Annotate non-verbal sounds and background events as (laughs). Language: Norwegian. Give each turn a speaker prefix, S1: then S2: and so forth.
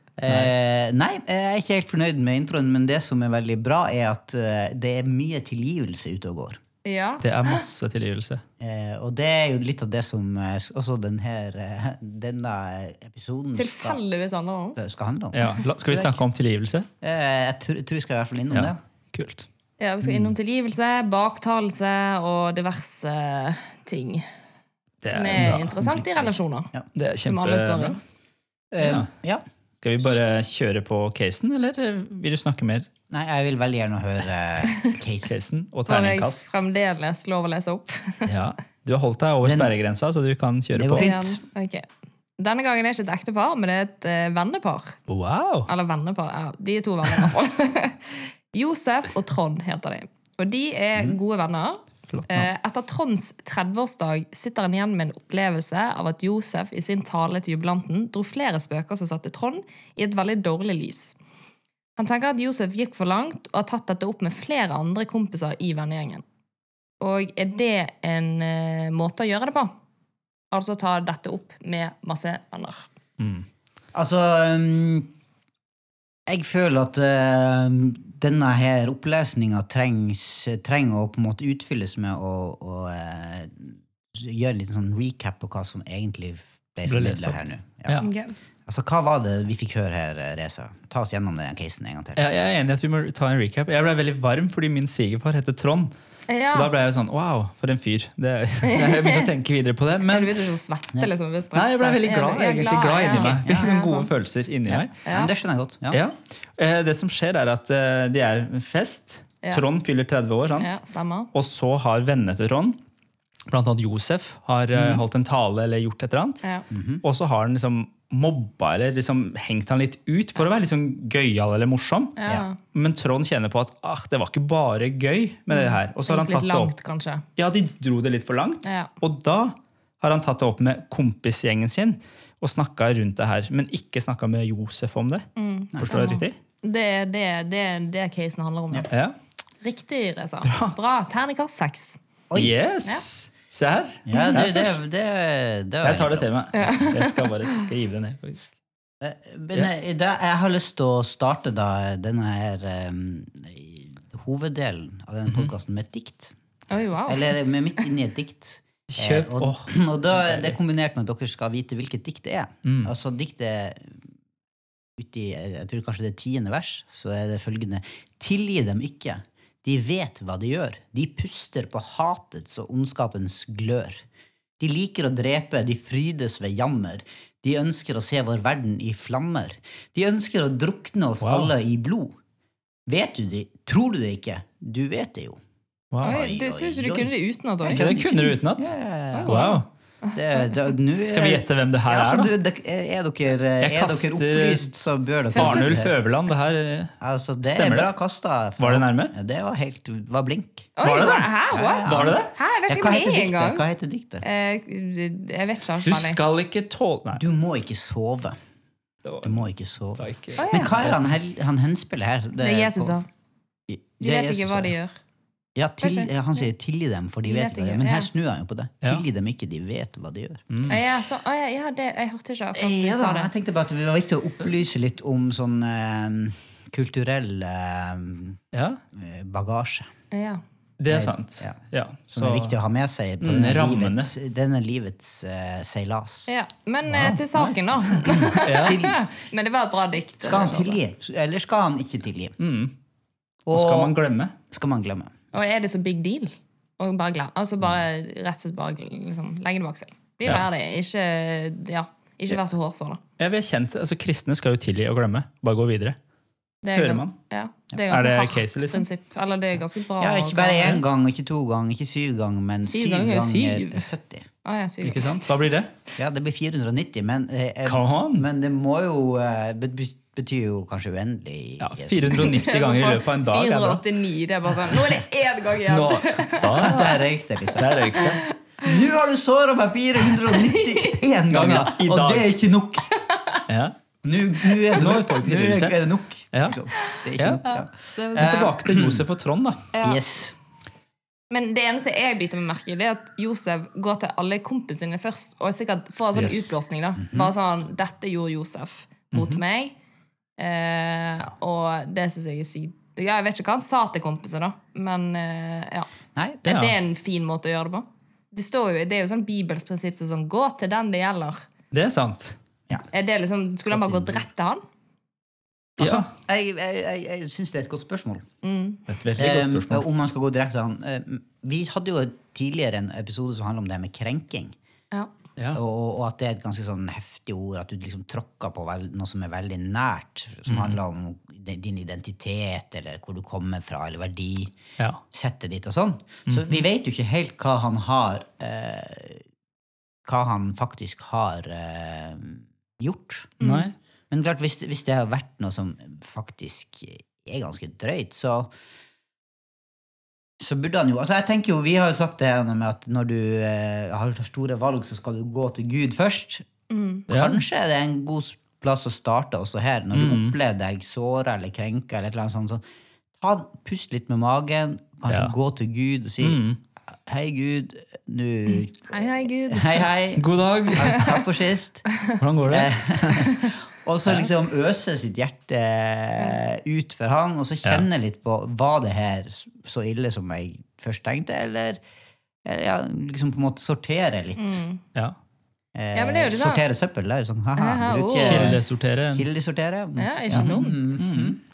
S1: Eh, nei, jeg er ikke helt fornøyd med introen, men det som er veldig bra, er at eh, det er mye tilgivelse ute og går.
S2: Ja.
S3: Det er masse tilgivelse.
S1: Eh, og det er jo litt av det som eh, s- også den her, eh, denne episoden skal,
S2: Tilfeldigvis handler det om.
S1: skal handle om.
S3: Ja, la, skal vi snakke om tilgivelse?
S1: Eh, jeg tror, tror jeg skal i hvert fall innom
S3: Ja.
S1: det.
S3: Kult.
S2: Ja, vi skal innom tilgivelse, baktalelse og diverse ting
S3: Det
S2: som
S3: er
S2: er
S3: bra.
S2: interessant i relasjoner.
S3: Det er
S2: Som alle står i.
S3: kjempebra.
S1: Eh,
S3: Ja.
S1: ja.
S3: Skal vi bare kjøre på casen, eller vil du snakke mer?
S1: Nei, jeg vil veldig gjerne høre eh, case.
S3: Casen og
S2: Når jeg
S3: terningkast.
S2: fremdeles lov å lese opp.
S3: Ja. Du har holdt deg over
S1: Den-
S3: sperregrensa, så du kan kjøre
S1: Det går
S3: på.
S2: (laughs)
S1: fint.
S2: Igjen. Ok. Denne gangen er det ikke et ektepar, men det er et eh, vennepar.
S3: Wow!
S2: Eller vennepar. Ja, de er to venner, i hvert fall. Josef og Trond heter de. Og de er gode venner.
S3: Flott navn.
S2: Eh, Etter Tronds 30-årsdag sitter han igjen med en opplevelse av at Josef i sin tale til jubilanten dro flere spøker som satte Trond i et veldig dårlig lys. Han tenker at Josef gikk for langt og har tatt dette opp med flere andre kompiser i vennegjengen. Og er det en eh, måte å gjøre det på? Altså ta dette opp med masse venner.
S3: Mm.
S1: Altså um, Jeg føler at um, denne her opplesninga trengs- trenger å på en måte utfylles med å, å eh, gjøre en liten sånn recap på hva som egentlig ble
S3: Ble lest
S1: formidla
S3: opp.
S1: her nå. Ja.
S3: Ja.
S1: Altså, Hva var det vi fikk høre her, eh, Reza? Ta oss gjennom den casen en gang til.
S3: Jeg jeg er enig i at vi må ta en recap. Jeg ble veldig varm fordi min svigerfar heter Trond.
S2: Ja.
S3: Så da ble jeg sånn wow, for en fyr. Det, (laughs) jeg begynte å tenke videre på det.
S2: Men
S3: Men
S2: (laughs) du begynte ikke å svette liksom, ved
S3: nei,
S2: stresset?
S3: jeg ble veldig glad,
S2: Ja,
S3: egentlig glad inni meg.
S2: Ja,
S3: (laughs) Fikk noen
S2: ja,
S3: gode
S2: sant.
S3: følelser inni meg.
S1: Men det skjønner jeg godt. Ja.
S3: Ja. Eh, Det som skjer, er at eh, det er fest.
S2: Ja.
S3: Trond fyller 30 år, sant?
S2: Ja, stemmer.
S3: og så har vennene til Trond, blant annet Josef, har eh, holdt en tale eller gjort et eller annet.
S2: Mm. Ja.
S3: Og så har han liksom mobba eller liksom hengt han litt ut for å være liksom gøyal eller morsom.
S2: Ja.
S1: Ja.
S3: Men Trond kjenner på at ah, det var ikke bare gøy med det her. Og så har han
S2: Mm. Gikk litt
S3: tatt det opp.
S2: langt, kanskje.
S3: Ja, de dro det litt for langt.
S2: Ja.
S3: Og da har han tatt det opp med kompisgjengen sin og snakka rundt det her. Men ikke snakka med Josef om det.
S2: Mm.
S3: Forstår jeg riktig?
S2: Det er det, det, er det casen handler om. da.
S3: Ja.
S2: Riktig, Reza. Bra. Terningkast seks.
S1: Oi.
S3: Yes! Se her.
S1: Ja, det, det, det, det var
S3: Jeg tar det
S1: veldig bra.
S3: til meg. Jeg skal bare skrive det ned. faktisk.
S1: Men eh, da, jeg har lyst til å starte da denne her um, i- hoveddelen av
S3: Mhm.
S1: denne podkasten med et dikt.
S2: Oi, wow.
S1: Eller med midt inni et dikt.
S3: (laughs) Kjøp,
S1: (laughs) og,
S3: åh, Mm.
S1: og da er det kombinert med at dere skal vite hvilket dikt det er. Altså diktet uti jeg tror kanskje det er tiende vers, så er det følgende Tilgi dem ikke. De vet hva de gjør. De puster på hatets og ondskapens glør. De liker å drepe, de frydes ved jammer. De ønsker å se vår verden i flammer. De ønsker å drukne oss
S3: Wow.
S1: alle i blod. Vet du det? Tror du det ikke? Du vet det jo.
S3: Wow.
S2: Oi, du
S1: oi,
S2: syns du
S1: oi.
S2: kunne det utenat
S3: Ok,
S2: òg?
S3: det kunne du utenat.
S1: Ja, ja, ja.
S3: Wow.
S1: Det- det- nå er-
S3: Skal vi gjette hvem det her
S1: ja,
S3: er,
S1: altså,
S3: da?
S1: du, det, er dere,
S3: Jeg
S1: er
S3: kaster-
S1: dere opplyst, så bør dere
S3: Arnulf Øverland. Det her eh,
S1: Altså, det
S3: Stemmer
S1: er bra
S3: det?
S1: kasta.
S3: Var det nærme?
S1: Ja, det var helt var blink.
S3: Var det det?
S2: Hæ, what?
S3: Var det det?
S2: Hæ, jeg vet
S1: Ja,
S2: ikke
S1: hva,
S2: hvem
S1: heter
S2: det er
S1: diktet?
S2: engang.
S1: hva heter diktet?
S2: Eh, Jeg vet ikke.
S3: Du
S2: Arnfinn.
S3: skal ikke tåle Nei.
S1: Du må ikke sove.
S3: det var-
S1: Du må ikke
S3: det var
S1: sove.
S3: ikke-
S2: Å, ja.
S1: Men hva er det han, hel- han henspiller her?
S2: Det er Jesus, da.
S1: De
S2: De vet ikke hva de gjør.
S1: Ja, til,
S2: Kanskje.
S1: ja, han sier 'tilgi dem, for de vet ikke hva de gjør'. Men
S2: ja.
S1: her snur han jo på det.
S3: Ja.
S1: Tilgi dem ikke, de vet hva de gjør.
S3: Mm.
S2: Å, Ja, så, å, ja, ja, det, jeg hørte ikke akkurat du
S1: Ja, da,
S2: sa det.
S1: jeg tenkte bare at det var viktig å opplyse litt om sånn eh, kulturell eh,
S3: Ja,
S1: bagasje.
S2: Ja.
S3: det er sant.
S1: Ja.
S3: Ja,
S1: Som er viktig å ha med seg på
S3: Mm,
S1: denne
S3: rammene.
S1: livets, denne livets eh, seilas.
S2: ja. Men eh, til saken, da.
S3: ja.
S2: Men det var et bra dikt.
S1: Skal han tilgi, eller skal han ikke tilgi? Og,
S3: Mm. Og skal man glemme?
S1: glemme?
S2: Og er det så big deal? Og bare glem, altså bare rett og slett bare liksom, legge det bak seg. Bli
S3: Ja.
S2: ferdig. Ikke, ja, ikke vær så hårsår, da.
S3: Ja, vi er kjent, altså Kristne skal jo tilgi og glemme. Bare gå videre.
S2: Det er
S3: Hører
S2: gan-
S3: man?
S2: Ja, det er
S3: Er
S2: ganske
S3: det
S2: hardt
S3: case, liksom?
S2: prinsipp. Eller det er ganske bra.
S1: Ja,
S2: å
S1: ikke bare
S2: klare.
S1: én gang, ikke to ganger, ikke syv ganger, men
S2: Syv
S1: syv
S2: ganger er
S1: ganger
S3: syv.
S1: 70.
S2: Å, ja, syv
S3: Ikke
S2: ganger.
S3: sant? Hva blir det?
S1: Ja, det blir 490, men, eh, eh,
S3: Come on!
S1: men det må jo eh, bet- bet- betyr jo kanskje uendelig. i-
S3: Ja,
S1: i- (laughs)
S3: (laughs) 490 ganger
S2: (laughs)
S3: i løpet av en dag er bra.
S2: 489. Det er bare sånn Nå er det én gang igjen!
S3: Nå, da,
S1: Der røyk det, liksom.
S3: der røyk det.
S1: Nå har du såra meg
S3: (laughs)
S1: 491 ganger,
S3: I
S1: og
S3: dag.
S1: det er ikke nok!
S3: Ja.
S1: Nå, nå er det
S3: Nå
S1: nok.
S3: er folk i
S1: Nå er,
S3: ruset.
S1: er det nok.
S3: Ja.
S1: Liksom. Det er ikke
S3: Ja.
S1: nok. Ja.
S2: Det
S3: Men tilbake til Josef og Trond, da.
S1: Yes.
S2: Men det eneste jeg biter meg merke i, det er at Josef går til alle kompisene sine først. Og sikkert får en sånn
S3: Yes. Mhm.
S2: utblåsning. da Bare sånn 'Dette gjorde Josef mot meg'. Eh, og det syns jeg er sykt. Ja, jeg vet ikke hva han sa til kompisene, da. Men eh, ja.
S1: Nei,
S2: Men
S3: Ja.
S2: det er en fin måte å gjøre det på. Det, står jo, det er jo sånn bibelsk prinsipp som sånn 'Gå til den det gjelder'.
S3: Det er sant.
S2: Er det liksom, skulle han bare gått rett til han?
S3: Ja,
S1: altså, jeg, jeg, jeg, jeg syns det er et godt spørsmål.
S3: et veldig godt
S1: Eh,
S3: spørsmål.
S1: om man skal gå direkte an. Eh, vi hadde jo tidligere en episode som handla om det med krenking.
S2: Ja.
S3: Ja.
S1: Og, og at det er et ganske sånn heftig ord. At du liksom tråkker på vel, noe som er veldig nært. Som
S3: Mm.
S1: handler om de- din identitet, eller hvor du kommer fra, eller verdi.
S3: Ja.
S1: Settet ditt og sånn. Så vi vet jo ikke helt hva han har eh, Hva han faktisk har eh, gjort.
S3: Nei.
S1: Men klart, hvis, hvis det har vært noe som faktisk er ganske drøyt, så så burde han jo, altså jeg tenker jo, Vi har jo sagt det her nå med at når du eh, har store valg, så skal du gå til Gud først. Kanskje er det en god s- plass å starte også her, når du opplever deg såra eller krenka. eller et eller annet sånt. sånn. Ta, pust litt med magen, kanskje
S3: Ja.
S1: gå til Gud og si 'Hei, Gud, nå
S2: Hei, hei, Gud.
S1: Hei,
S3: (laughs)
S1: hei.
S3: God dag.
S1: Takk for sist.
S3: Hvordan går det?
S1: (laughs) Og så liksom øse sitt hjerte eh, ut for han, og så kjenne litt på Var det her s- så ille som jeg først tenkte, eller, eller ja, liksom på en måte sortere litt.
S3: Ja.
S1: Eh,
S2: Mm. Ja, men det er jo det da.
S1: sortere søppel. Det er jo sånn ha-ha.
S2: Aha, oh.
S1: Bruke
S3: Kildesortere.
S1: kildesortere. mm.
S2: Ja,
S3: Mhm,
S2: ikke dumt.